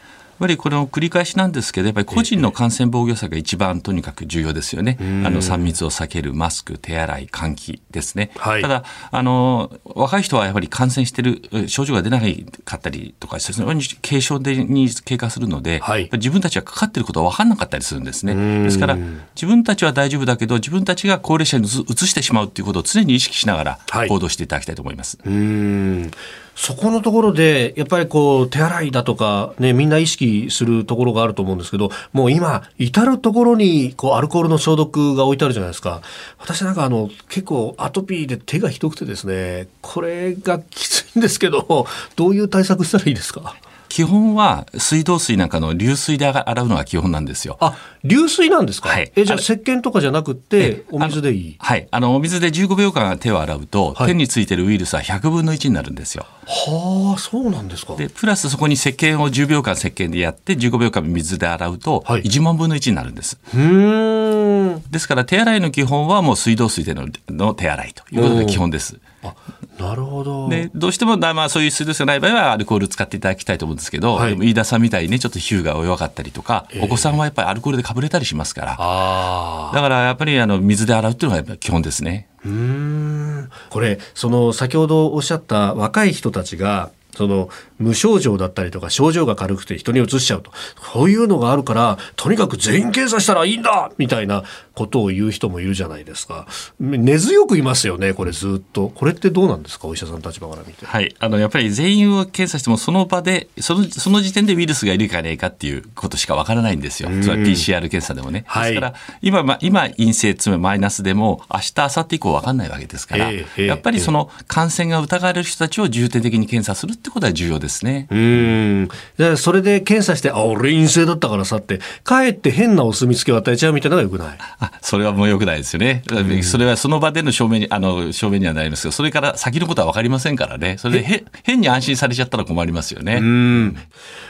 ぱりこの繰り返しなんですけど、やっぱり個人の感染防御策が一番とにかく重要ですよね。あの3密を避ける、マスク、手洗い、換気ですね。はい、ただあの、若い人はやはり感染してる、症状が出なかったりとか、非常に軽症でに経過するので、はい、自分たちがかかっていることは分かんなかったりするんですね。ですから、自分たちは大丈夫だけど、自分たちが高齢者にうつしてしまうということを常に意識しながら行動していただきたいと思います。はいそこのところで、やっぱりこう、手洗いだとか、ね、みんな意識するところがあると思うんですけど、もう今、至るところに、こう、アルコールの消毒が置いてあるじゃないですか。私なんか、あの、結構、アトピーで手がひどくてですね、これがきついんですけど、どういう対策したらいいですか？基本は水道水なんかの流水で洗うのが基本なんですよ。あ、流水なんですか？はい。え、じゃあ石鹸とかじゃなくて、お水でいい？はい。あのお水で15秒間手を洗うと、はい、手についてるウイルスは100分の1になるんですよ。はあ、そうなんですか。で、プラスそこに石鹸を10秒間石鹸でやって、15秒間水で洗うと、1万分の1になるんです。うん。ですから手洗いの基本はもう水道水でのの手洗いということが基本です。あなるほど。でどうしても、まあ、そういう水道水がない場合はアルコール使っていただきたいと思うんですけど、はい、でも飯田さんみたいにねちょっと皮膚が弱かったりとか、えー、お子さんはやっぱりアルコールでかぶれたりしますから。だからやっぱりあの水で洗うっていうのが基本ですね。うん。これその先ほどおっしゃった若い人たちがその無症状だったりとか症状が軽くて人にうつしちゃうと。そういうのがあるからとにかく全員検査したらいいんだ！みたいなことを言う人もいるじゃないですか。根強くいますよねこれずっと。これってどうなんですか？お医者さん立場から見て。はい。あのやっぱり全員を検査してもその場でそのその時点でウイルスがいるかねえかっていうことしかわからないんですよ。つまり PCR 検査でもね、はい、ですから今、ま、今陰性つまりマイナスでも明日明後日以降わかんないわけですから、えー、やっぱりその感染が疑われる人たちを重点的に検査するってことは重要ですねうんそれで検査してあ俺陰性だったからさってかえって変なお墨付きを与えちゃうみたいなのがよくない？あそれはもうよくないですよね。それはその場での証明に、あの、証明にはなりますけど、それから先のことは分かりませんからね。それでへ変に安心されちゃったら困りますよね。うん